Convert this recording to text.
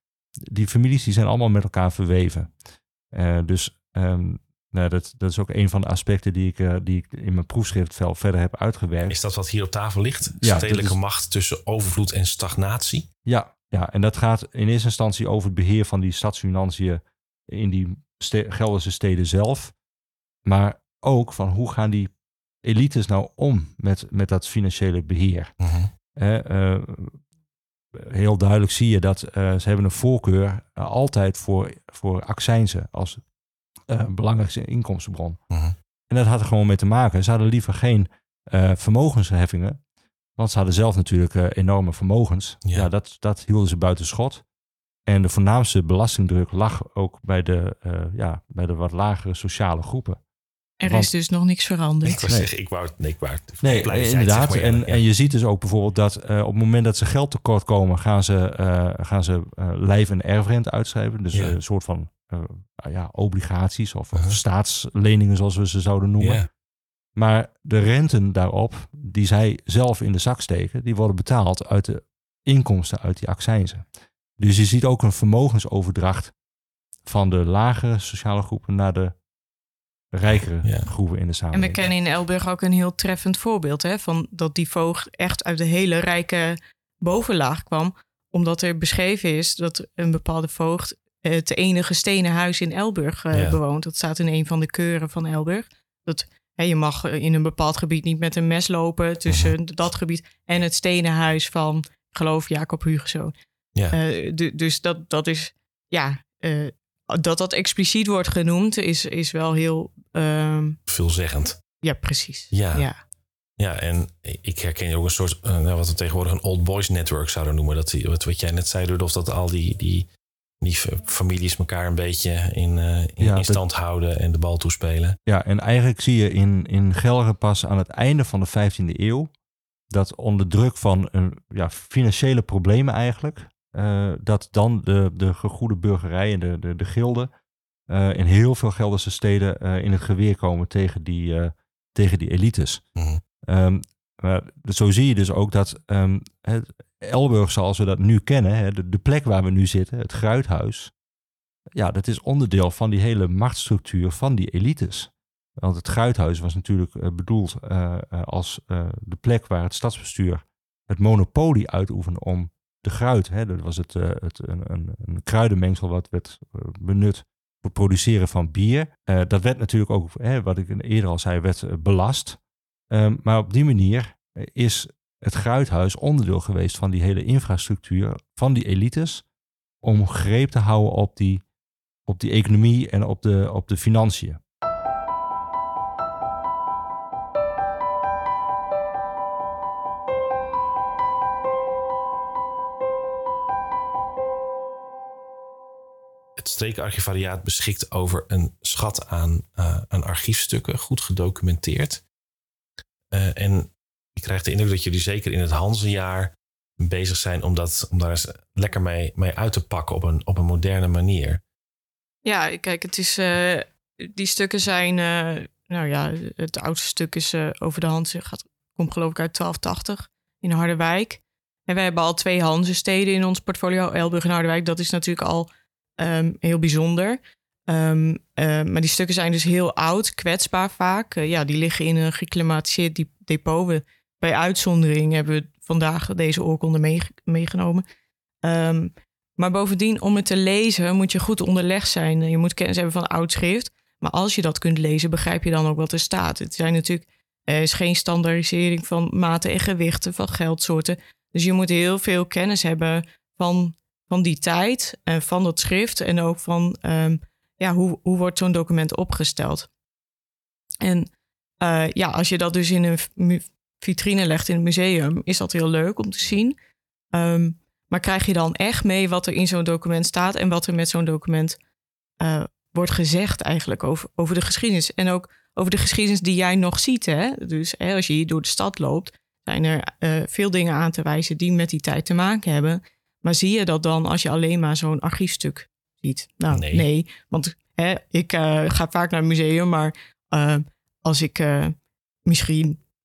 die families die zijn allemaal met elkaar verweven. Eh, dus ehm, nou, dat, dat is ook een van de aspecten die ik, eh, die ik in mijn proefschrift veel verder heb uitgewerkt. Is dat wat hier op tafel ligt? Ja, Stedelijke is- macht tussen overvloed en stagnatie? Ja, ja, en dat gaat in eerste instantie over het beheer van die stadsfinanciën in die ste Gelderse steden zelf. Maar ook van hoe gaan die elites nou om met, met dat financiële beheer. Hè, eh, heel duidelijk zie je dat eh, ze hebben een voorkeur eh, altijd voor, voor accijnzen als eh, belangrijkste inkomstenbron. Mhm. En dat had er gewoon mee te maken. Ze hadden liever geen vermogensheffingen. Want ze hadden zelf natuurlijk enorme vermogens. Ja. Ja, dat, dat hielden ze buiten schot. En de voornaamste belastingdruk lag ook bij de, ja, bij de wat lagere sociale groepen. Er want- is dus nog niks veranderd. Ik wou Nee. zeggen, ik wou het, nee, ik wou het Nee, inderdaad. zeg maar, ja. en, Ja. en je ziet dus ook bijvoorbeeld dat eh, op het moment dat ze geld tekort komen, gaan ze, eh, gaan ze eh, lijf- en erfrente uitschrijven. Dus Ja. een soort van eh, ja, obligaties of, of staatsleningen, zoals we ze zouden noemen. Ja. Maar de renten daarop, die zij zelf in de zak steken, die worden betaald uit de inkomsten uit die accijnzen. Dus je ziet ook een vermogensoverdracht van de lagere sociale groepen naar de rijkere Ja. groepen in de En we samenleving. kennen in Elburg ook een heel treffend voorbeeld hè, van dat die voogd echt uit de hele rijke bovenlaag kwam. Omdat er beschreven is dat een bepaalde voogd het enige stenen huis in Elburg eh, Ja. bewoont. Dat staat in een van de keuren van Elburg. Dat hè, je mag eh, in een bepaald gebied niet met een mes lopen tussen dat gebied en het stenen huis van, geloof, Jacob Hugenzoon. Ja. Eh, du- dus dat, dat is, ja, eh, dat dat expliciet wordt genoemd is, is wel heel, ehm, Veelzeggend. ja, precies. Ja. ja. Ja, en ik herken ook een soort, uh, wat we tegenwoordig een old boys network zouden noemen. Dat, wat, wat jij net zei, Rudolf, dat al die, die, die families elkaar een beetje in, uh, in, ja, in, stand houden en de bal toespelen. Ja, en eigenlijk zie je in, in Gelre pas aan het einde van de 15e eeuw dat onder druk van een, ja, financiële problemen eigenlijk, dat dan de, de gegoede burgerij en de, de, de gilden in heel veel Gelderse steden in het geweer komen tegen die, tegen die elites. Mm Um, maar zo zie je dus ook dat um, het Elburg zoals we dat nu kennen, hè, de, de, plek waar we nu zitten, het Gruithuis, ja, dat is onderdeel van die hele machtsstructuur van die elites. Want het Gruithuis was natuurlijk bedoeld uh, uh, als de plek waar het stadsbestuur het monopolie uitoefende om de gruit, hè, dat was het, het een, een, een, kruidenmengsel wat werd benut voor het produceren van bier. dat werd natuurlijk ook, hè, wat ik eerder al zei, werd belast. Um, maar op die manier is het Gruithuis onderdeel geweest van die hele infrastructuur van die elites om greep te houden op die, op die economie en op de, op de financiën. Streekarchivariaat beschikt over een schat aan, uh, aan archiefstukken, goed gedocumenteerd. Uh, en ik krijg de indruk dat jullie zeker in het Hanzejaar bezig zijn om, dat, om daar eens lekker mee, mee uit te pakken op een, op een moderne manier. Ja, kijk, het is, uh, die stukken zijn, nou ja, het oudste stuk is over de Hanze, gaat, komt geloof ik uit 1280 in Harderwijk. En we hebben al twee Hanze-steden in ons portfolio, Elburg en Harderwijk. Dat is natuurlijk al um, heel bijzonder. Um, uh, maar die stukken zijn dus heel oud, kwetsbaar vaak. Uh, ja, die liggen in een geklimatiseerd depot. We, bij uitzondering hebben we vandaag deze oorkonde mee, meegenomen. Um, maar bovendien, om het te lezen, moet je goed onderlegd zijn. Je moet kennis hebben van oud schrift. Maar als je dat kunt lezen, begrijp je dan ook wat er staat. Het zijn natuurlijk, er is geen standaardisering van maten en gewichten, van geldsoorten. Dus je moet heel veel kennis hebben van, van die tijd en van dat schrift. En ook van um, ja, hoe, hoe wordt zo'n document opgesteld? En uh, ja, als je dat dus in een vitrine legt in het museum, is dat heel leuk om te zien. Um, maar krijg je dan echt mee wat er in zo'n document staat en wat er met zo'n document uh, wordt gezegd eigenlijk over, over de geschiedenis. En ook over de geschiedenis die jij nog ziet. Hè? Dus hè, als je hier door de stad loopt, zijn er uh, veel dingen aan te wijzen die met die tijd te maken hebben. Maar zie je dat dan als je alleen maar zo'n archiefstuk nou, nee. want hè, ik uh, ga vaak naar het museum, maar uh, als ik uh, misschien